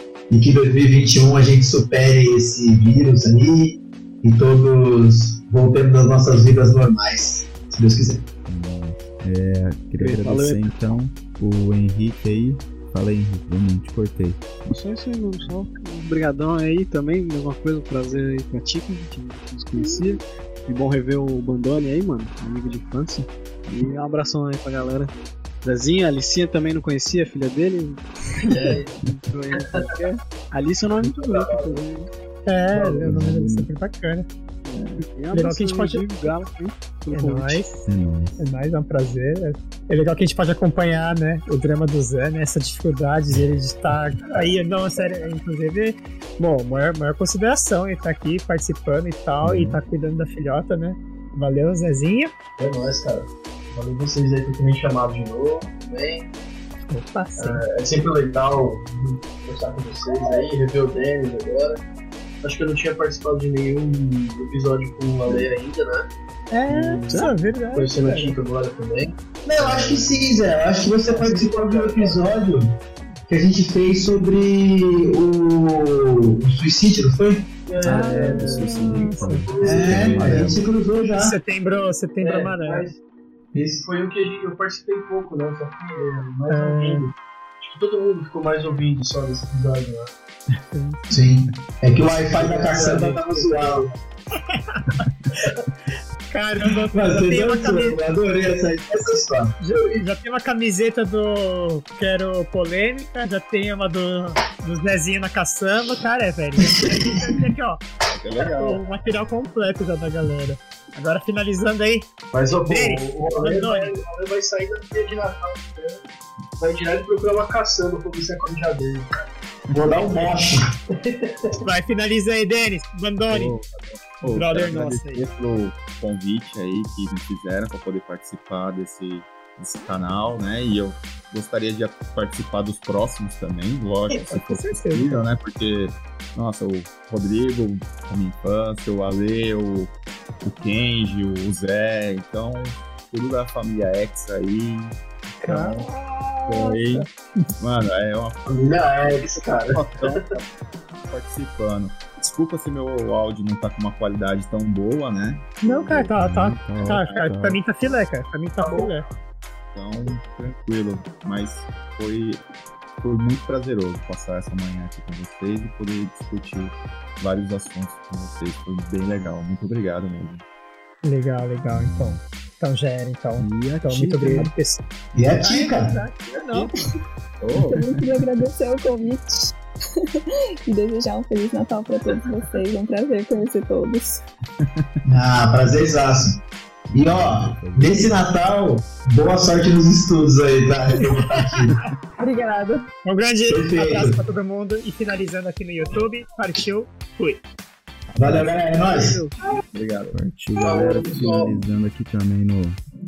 E que em 2021 a gente supere esse vírus aí e todos voltemos às nossas vidas normais, se Deus quiser. É, queria Valeu. agradecer então o Henrique aí. Fala aí, Henrique, eu não te cortei. Só isso aí, mesmo, só. Obrigadão aí também, mesma coisa, um prazer aí pra ti, que a gente não nos conhecia. E bom rever o Bandone aí, mano, amigo de infância. E um abração aí pra galera. Zezinho, a Alicinha também não conhecia, a filha dele. É, no podcast. Alice é um nome muito bonito também. né? É, o nome dele é super bacana. Um Legal que a gente pode- pelo É nóis. É nóis. É nóis, é um prazer. É legal que a gente pode acompanhar, né, o drama do Zé, né, essa dificuldade dele de estar aí, não, sério, inclusive, bom, maior, maior consideração ele tá aqui participando e tal, e tá cuidando da filhota, né. Valeu, Zezinho. É nóis, cara. Valeu vocês aí por terem me chamado de novo também. Opa, sim. É sempre legal conversar com vocês aí, rever o Denis agora. Acho que eu não tinha participado de nenhum episódio com o Ale ainda, né? É, isso é verdade. Conhecendo a. Chica agora também. Não, eu acho que sim, Zé. Eu acho que você participou de um episódio que a gente fez sobre o, o suicídio, não foi? É, do suicídio. É, a gente se cruzou já. Setembro, setembro É, amarelo. esse foi o que a gente, eu participei pouco, né? Só que é, mais É. todo mundo ficou mais ouvindo só nesse episódio, né? Sim. É que o Wi-Fi da caçamba tava zoado. Caramba, Mas já tem, uma camiseta, eu adorei essa, essa história. já, já tem uma camiseta do Quero Polêmica, já tem uma do, do Zezinho na caçamba, cara, é, velho. Aqui, ó, É legal. o material completo já da galera. Agora finalizando aí, Mas o vai, Bandone. o Ale vai sair da dia de Natal, né? Vai direto procurar uma caçamba pra ver se é corujá dele. Vou dar um moche. vai, finaliza aí, Denis, Bandone. Ô, Brother quero nosso agradecer pelo convite aí que me fizeram para poder participar desse, desse canal, né? E eu gostaria de participar dos próximos também, lógico, se Com for certeza. possível, né? Porque, nossa, o Rodrigo, a minha infância, o Ale, o, o Kenji, o Zé, então, tudo da família X aí. Então, foi, mano, é uma Família é isso, cara. tá participando. Desculpa se meu áudio não tá com uma qualidade tão boa, né? Não, cara, tá, tá, Tá, tá, cara, pra mim tá filé, cara, pra mim tá filé. Então, tranquilo. Mas foi, foi muito prazeroso passar essa manhã aqui com vocês e poder discutir vários assuntos com vocês. Foi bem legal. Muito obrigado mesmo. Legal, legal, então. Então já era, então. E a Então, muito obrigado, pessoal. E a Tica? Não, Oh, Também queria agradecer o convite e desejar um Feliz Natal para todos vocês. É um prazer conhecer todos. Ah, prazerzaço. E ó, nesse Natal, boa sorte nos estudos aí, tá? Obrigada. Um grande Perfeito. abraço pra todo mundo e finalizando aqui no YouTube. Partiu, fui. Valeu, galera. É nóis. obrigado. Partiu, galera. Finalizando aqui também no,